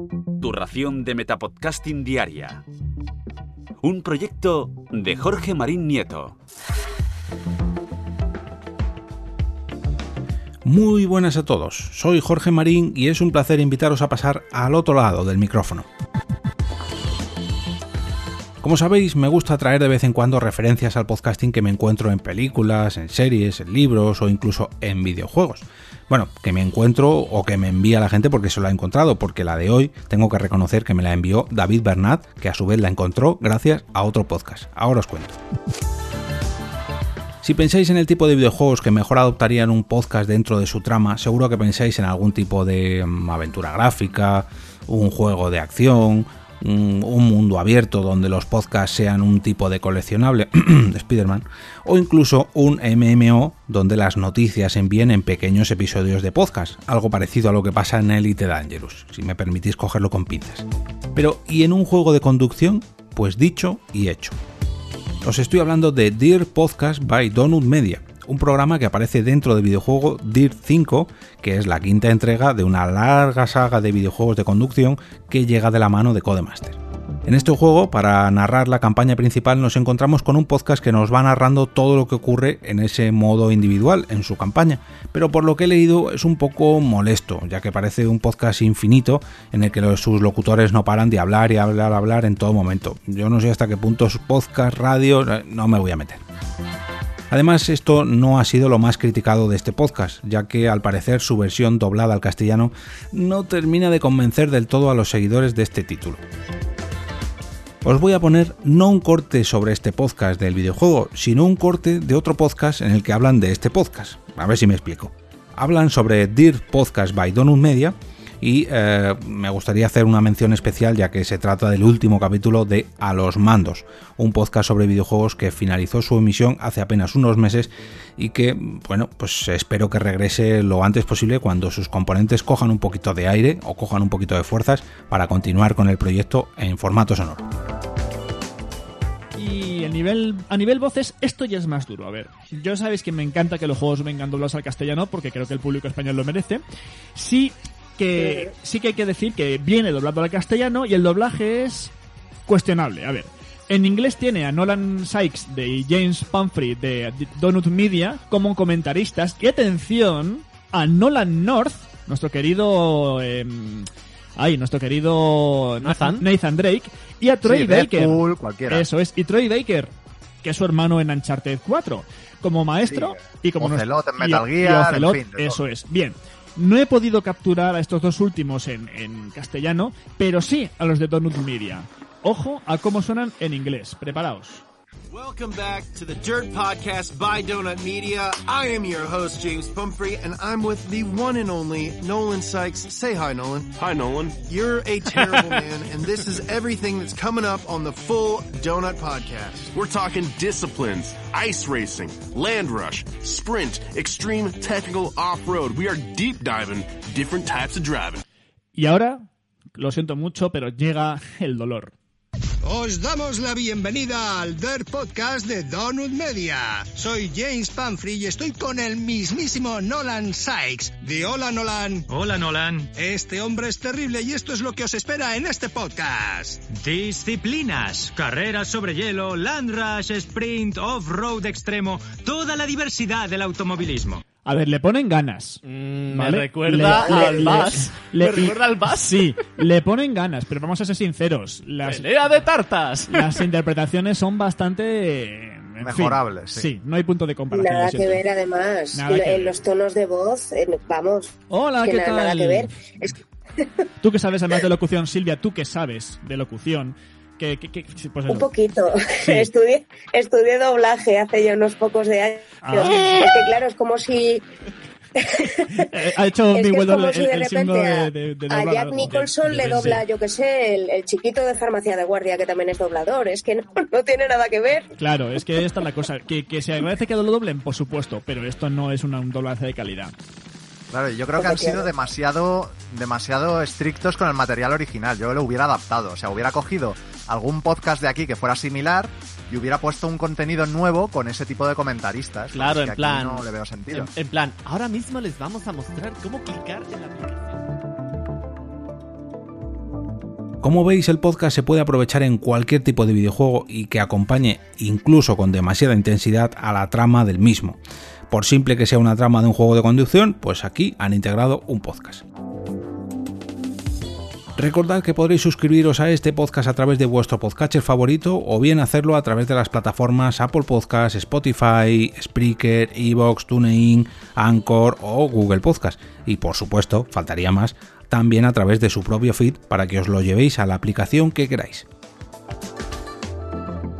Tu ración de Metapodcasting Diaria. Un proyecto de Jorge Marín Nieto. Muy buenas a todos, soy Jorge Marín y es un placer invitaros a pasar al otro lado del micrófono. Como sabéis, me gusta traer de vez en cuando referencias al podcasting que me encuentro en películas, en series, en libros o incluso en videojuegos. Bueno, que me encuentro o que me envía la gente porque se lo ha encontrado, porque la de hoy tengo que reconocer que me la envió David Bernat, que a su vez la encontró gracias a otro podcast. Ahora os cuento. Si pensáis en el tipo de videojuegos que mejor adoptarían un podcast dentro de su trama, seguro que pensáis en algún tipo de mm, aventura gráfica, un juego de acción, un, mundo abierto donde los podcasts sean un tipo de coleccionable de Spider-Man, o incluso un MMO donde las noticias envíen en pequeños episodios de podcast, algo parecido a lo que pasa en Elite Dangerous, si me permitís cogerlo con pinzas. Pero, ¿y en un juego de conducción? Pues dicho y hecho. Os estoy hablando de Dear Podcast by Donut Media, un programa que aparece dentro del videojuego Dirt 5, que es la quinta entrega de una larga saga de videojuegos de conducción que llega de la mano de Codemaster. En este juego, para narrar la campaña principal, nos encontramos con un podcast que nos va narrando todo lo que ocurre en ese modo individual, en su campaña, pero por lo que he leído es un poco molesto, ya que parece un podcast infinito en el que sus locutores no paran de hablar y hablar, hablar en todo momento. Yo no sé hasta qué punto es podcast, radio, no me voy a meter. Además, esto no ha sido lo más criticado de este podcast, ya que al parecer su versión doblada al castellano no termina de convencer del todo a los seguidores de este título. Os voy a poner no un corte sobre este podcast del videojuego, sino un corte de otro podcast en el que hablan de este podcast. A ver si me explico. Hablan sobre Dear Podcast by Donut Media, y eh, me gustaría hacer una mención especial ya que se trata del último capítulo de A los Mandos, un podcast sobre videojuegos que finalizó su emisión hace apenas unos meses y que, bueno, pues espero que regrese lo antes posible cuando sus componentes cojan un poquito de aire o cojan un poquito de fuerzas para continuar con el proyecto en formato sonoro. Y a nivel, a nivel voces, esto ya es más duro. A ver, yo sabéis que me encanta que los juegos vengan doblados al castellano porque creo que el público español lo merece. Sí, que sí que hay que decir que viene doblado al castellano y el doblaje es cuestionable. A ver, en inglés tiene a Nolan Sykes de James Pumphrey de Donut Media como comentaristas. Y atención a Nolan North, nuestro querido... Eh, ay, nuestro querido Nathan. Nathan Drake. Y a Troy Sí, Baker. Deadpool, cualquiera. Eso es. Y Troy Baker, que es su hermano en Uncharted 4. Como maestro y como... Ocelot en Metal y Gear, en Ocelot, fin, eso es. Bien. No he podido capturar a estos dos últimos en, en castellano, pero sí a los de Donut Media. Ojo a cómo suenan en inglés. Preparaos. Welcome back to the Dirt Podcast by Donut Media. I am your host, James Pumphrey, and I'm with the one and only Nolan Sykes. Say hi, Nolan. Hi, Nolan. You're a terrible man, and this is everything that's coming up on the full Donut Podcast. We're talking disciplines, ice racing, land rush, sprint, extreme technical off-road. We are deep diving different types of driving. Y ahora, lo siento mucho, pero llega el dolor. Os damos la bienvenida al Dirt Podcast de Donut Media. Soy James Pumphrey y estoy con el mismísimo Nolan Sykes. De Hola Nolan. Hola Nolan. Este hombre es terrible y esto es lo que os espera en este podcast. Disciplinas, carreras sobre hielo, land rush, sprint, off-road extremo, toda la diversidad del automovilismo. A ver, le ponen ganas. Me ¿vale? recuerda Le- al le- Bass. le- Me recuerda al Bass. Sí, le ponen ganas, pero vamos a ser sinceros. Las, ¡Pelea de tartas! las interpretaciones son bastante... en fin, Mejorables, sí. Sí, no hay punto de comparación. Nada que ver, además. Nada que en ver. los tonos de voz, en- vamos. Hola, que ¿qué nada, tal? nada que ver. Es que Tú que sabes además de locución, Silvia, tú que sabes de locución, pues un poquito. estudié, estudié doblaje hace ya unos pocos de años. Ah. Es que claro, es como si. Ha hecho Es mi que es Weddle como el, si de el a, de, de, de a Jack Nicholson de- le dobla, sí. yo que sé, el, el chiquito de farmacia de guardia que también es doblador. Es que no, no tiene nada que ver. Claro, es que esta es la cosa. Que, que se agradece que lo doblen, por supuesto, pero esto no es una, un doblaje de calidad. Claro, yo creo que han sido demasiado, demasiado estrictos con el material original. Yo lo hubiera adaptado. O sea, hubiera cogido algún podcast de aquí que fuera similar y hubiera puesto un contenido nuevo con ese tipo de comentaristas. Claro, en que aquí plan. No le veo sentido. En, en plan, ahora mismo les vamos a mostrar cómo clicar en la aplicación. Como veis, el podcast se puede aprovechar en cualquier tipo de videojuego y que acompañe, incluso con demasiada intensidad, a la trama del mismo. Por simple que sea una trama de un juego de conducción, pues aquí han integrado un podcast. Recordad que podréis suscribiros a este podcast a través de vuestro podcatcher favorito o bien hacerlo a través de las plataformas Apple Podcasts, Spotify, Spreaker, Evox, TuneIn, Anchor o Google Podcast. Y por supuesto, faltaría más, también a través de su propio feed para que os lo llevéis a la aplicación que queráis.